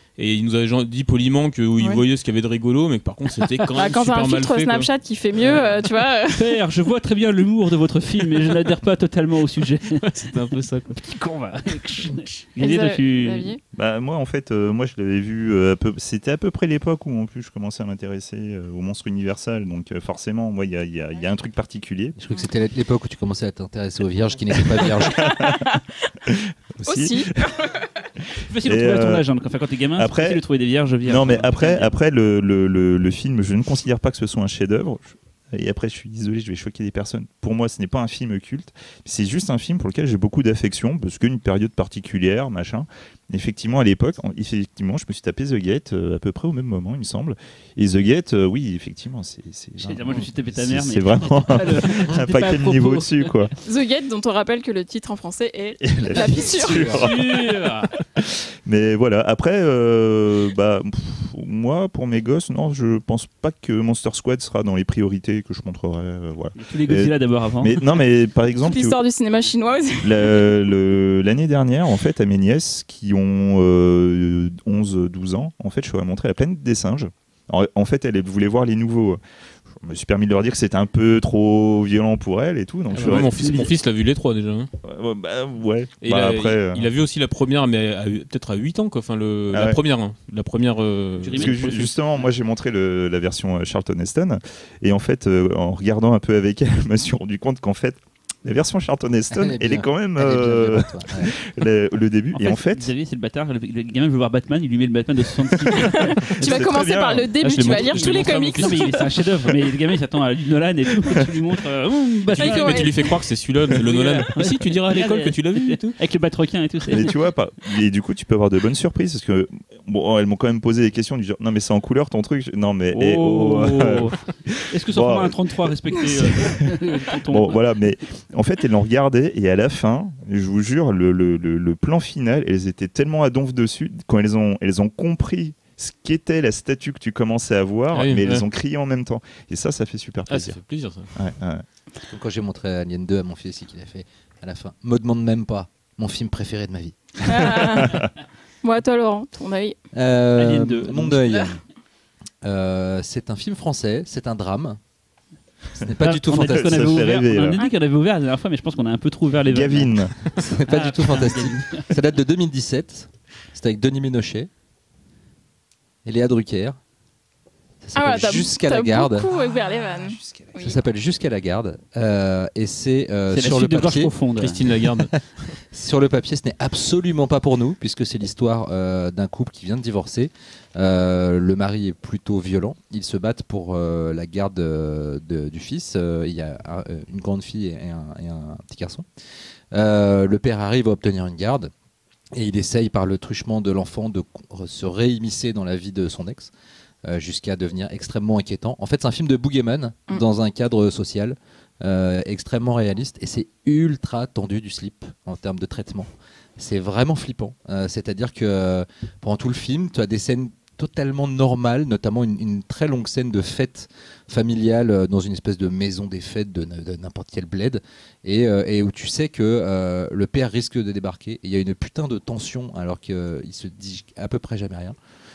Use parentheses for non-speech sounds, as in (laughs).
Et il nous avait genre dit poliment qu'il Ouais. voyait ce qu'il y avait de rigolo, mais que par contre c'était (laughs) quand Bah, même quand t'as super un mal filtre fait. quoi. Snapchat qui fait mieux, euh, tu vois. euh, (laughs) Père, je vois très bien l'humour de votre film, mais je n'adhère pas totalement au sujet. (laughs) C'était un peu ça quoi. Petit con va. Bah moi en fait, euh, moi je l'avais vu euh, à peu, c'était à peu près l'époque où en plus je commençais à m'intéresser euh, au monstre universal, donc euh, forcément moi il y a, il y a- il y a un truc particulier Je crois que c'était l'époque où tu commençais à t'intéresser aux vierges qui n'étaient pas vierges. aussi. Aussi. C'est facile de trouver à ton euh, âge. hein. Enfin, quand t'es gamin, après- c'est facile de trouver des vierges vierges. Non mais quoi. après, après le, le, le, le film, je ne considère pas que ce soit un chef-d'œuvre. Et après, je suis désolé, je vais choquer des personnes. Pour moi, ce n'est pas un film culte. C'est juste un film pour lequel j'ai beaucoup d'affection parce qu'une période particulière, machin. Effectivement, à l'époque, en- effectivement, je me suis tapé The Gate euh, à peu près au même moment, il me semble. Et The Gate, euh, oui, effectivement, c'est. moi, je me suis tapé ta mère, mais. C'est vraiment pas le- (laughs) un paquet de propos. niveau dessus, quoi. (laughs) The Gate, dont on rappelle que le titre en français est Et La fissure. Sûr. Mais voilà, après, euh, bah, pff, moi, pour mes gosses, non, je pense pas que Monster Squad sera dans les priorités que je montrerai. euh, voilà. Tous les Godzilla d'abord avant. Mais non, mais par exemple, l'histoire du cinéma chinois aussi. (laughs) l'année dernière, en fait, à mes nièces qui ont euh, 11-12 ans, en fait, je leur ai montré la planète des singes. En, en fait, elles voulaient voir les nouveaux. Je me suis permis de leur dire que c'était un peu trop violent pour elles et tout. Donc Ah je bah, mon, fils, mon fils l'a vu les trois déjà. hein. Ouais, bah, ouais. Et Bah, il, a, après, il- euh, il a vu aussi la première, mais peut-être à 8 ans, quoi. Enfin, le, Ah la ouais. première. hein. La première. euh, Du Parce que ju- justement, moi j'ai montré le- la version euh, Charlton Heston et en fait, euh, en regardant un peu avec elle, (laughs) je me suis rendu compte qu'en fait, la version Charlton Heston, Elle est elle est bien. quand même est euh, ouais. (laughs) Le, le début. En et en fait, Xavier, c'est le bâtard. Le, le gamin veut voir Batman, il lui met le Batman de 66. (laughs) Tu vas commencer bien. par le Ah, début, l'ai tu vas lire tous les comics. non, mais c'est un chef-d'œuvre. Mais le gamin, il s'attend à Nolan et tout. Tu lui montres. euh, Batman. Avec mais tu lui fais croire que c'est celui-là, le Nolan. Mais si, tu diras à l'école que tu l'as vu et tout. Avec le bat-requin et tout. mais (laughs) tu vois, pas, et du coup, tu peux avoir de bonnes surprises parce que bon, elles m'ont quand même posé des questions du genre, non mais c'est en couleur ton truc? Non mais eh, Oh. oh. Est-ce que ça format un 33 respecté euh, Bon, voilà, mais en fait, elles l'ont regardé et à la fin, je vous jure, le, le- le- le plan final, elles étaient tellement à donf dessus quand elles ont, elles ont compris ce qu'était la statue que tu commençais à voir, Ah oui, mais elles ont crié en même temps. Et ça, ça fait super Ah, ça plaisir. fait plaisir ça. Ouais, ouais. Comme quand j'ai montré Alien 2 à mon fils, qu'il a fait à la fin. Me demande même pas mon film préféré de ma vie. Ah. (laughs) Moi, toi, Laurent, ton œil. Euh, Alien 2. Mon deuil. Euh, c'est un film français, c'est un drame. Ce n'est pas Ah, du tout fantastique. On a dit qu'on avait ouvert la dernière fois, mais je pense qu'on a un peu trop ouvert les. Gavin, (laughs) Ce n'est pas Ah, du tout fantastique. Ça date de 2017. C'est avec Denis Ménochet et Léa Drucker. Ça Ah, Jusqu'à la garde. beaucoup ouvert les vannes. Oui. Ça s'appelle Jusqu'à la garde. Euh, et c'est euh, sur le papier. Profonde. Christine Lagarde. (laughs) Sur le papier, ce n'est absolument pas pour nous, puisque c'est l'histoire euh, d'un couple qui vient de divorcer. Euh, le mari est plutôt violent. Ils se battent pour euh, la garde de- du fils. Euh, il y a un- euh, une grande fille et un, et un petit garçon. Euh, le père arrive à obtenir une garde et il essaye par le truchement de l'enfant de se réimmiscer dans la vie de son ex. Euh, jusqu'à devenir extrêmement inquiétant. En fait, c'est un film de boogeyman Mm. dans un cadre social euh, extrêmement réaliste et c'est ultra tendu du slip en termes de traitement. C'est vraiment flippant. Euh, C'est-à-dire que pendant tout le film, tu as des scènes totalement normales, notamment une, une très longue scène de fête familiale dans une espèce de maison des fêtes de, n'importe quel bled, et, et où tu sais que le père risque de débarquer. Et il y a une putain de tension alors qu'il se dit à peu près jamais rien.